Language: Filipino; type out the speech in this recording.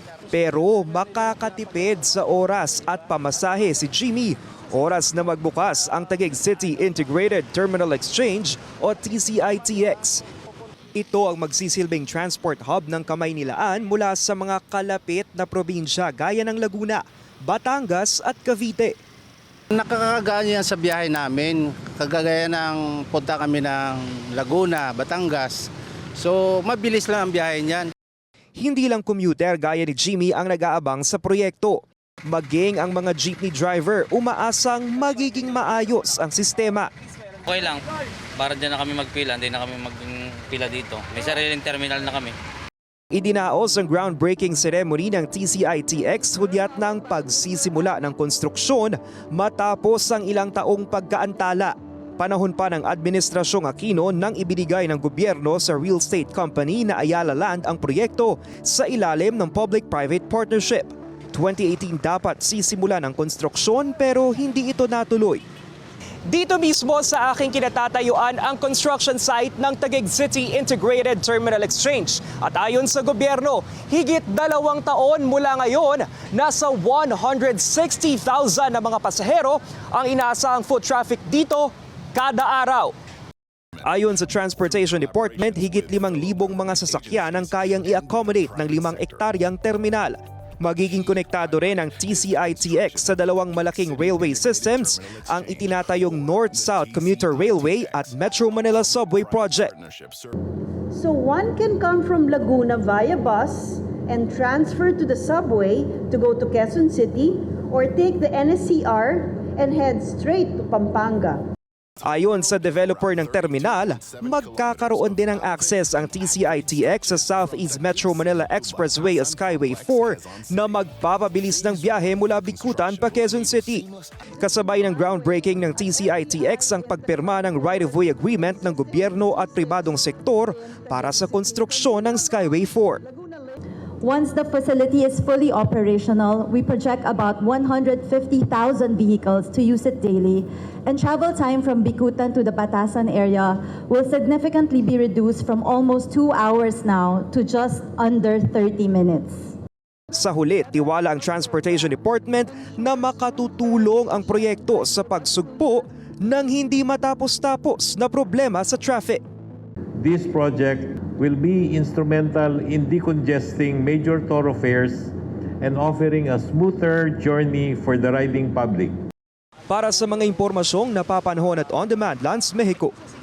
Pero makakatipid sa oras at pamasahe si Jimmy. Oras na magbukas ang Taguig City Integrated Terminal Exchange o TCITX. Ito ang magsisilbing transport hub ng kamay nilaan mula sa mga kalapit na probinsya gaya ng Laguna, Batangas at Cavite. Nakakagaan yan sa biyahe namin. Kagagaya ng punta kami ng Laguna, Batangas. So, mabilis lang ang biyahe niyan. Hindi lang commuter gaya ni Jimmy ang nag-aabang sa proyekto. Maging ang mga jeepney driver umaasang magiging maayos ang sistema. Okay lang. Para dyan na kami magpila, hindi na kami magpila dito. May sariling terminal na kami. Idinaos ang groundbreaking ceremony ng TCITX hudyat ng pagsisimula ng konstruksyon matapos ang ilang taong pagkaantala. Panahon pa ng Administrasyong Aquino nang ibinigay ng gobyerno sa real estate company na Ayala Land ang proyekto sa ilalim ng Public-Private Partnership. 2018 dapat sisimula ng konstruksyon pero hindi ito natuloy. Dito mismo sa aking kinatatayuan ang construction site ng Taguig City Integrated Terminal Exchange. At ayon sa gobyerno, higit dalawang taon mula ngayon, nasa 160,000 na mga pasahero ang inaasahang foot traffic dito kada araw. Ayon sa Transportation Department, higit 5,000 mga sasakyan ang kayang i-accommodate ng 5 ektaryang terminal. Magiging konektado rin ang TCITX sa dalawang malaking railway systems, ang itinatayong North-South Commuter Railway at Metro Manila Subway Project. So one can come from Laguna via bus and transfer to the subway to go to Quezon City or take the NSCR and head straight to Pampanga. Ayon sa developer ng terminal, magkakaroon din ng access ang TCITX sa Southeast Metro Manila Expressway o Skyway 4 na magpapabilis ng biyahe mula Bikutan pa Quezon City. Kasabay ng groundbreaking ng TCITX ang pagpirma ng right-of-way agreement ng gobyerno at pribadong sektor para sa konstruksyon ng Skyway 4. Once the facility is fully operational, we project about 150,000 vehicles to use it daily, and travel time from Bikutan to the Batasan area will significantly be reduced from almost two hours now to just under 30 minutes. Sa huli, tiwala ang Transportation Department na makatutulong ang proyekto sa pagsugpo ng hindi matapos-tapos na problema sa traffic. This project will be instrumental in decongesting major thoroughfares and offering a smoother journey for the riding public. Para sa mga impormasyong napapanahon at on-demand Lance Mexico,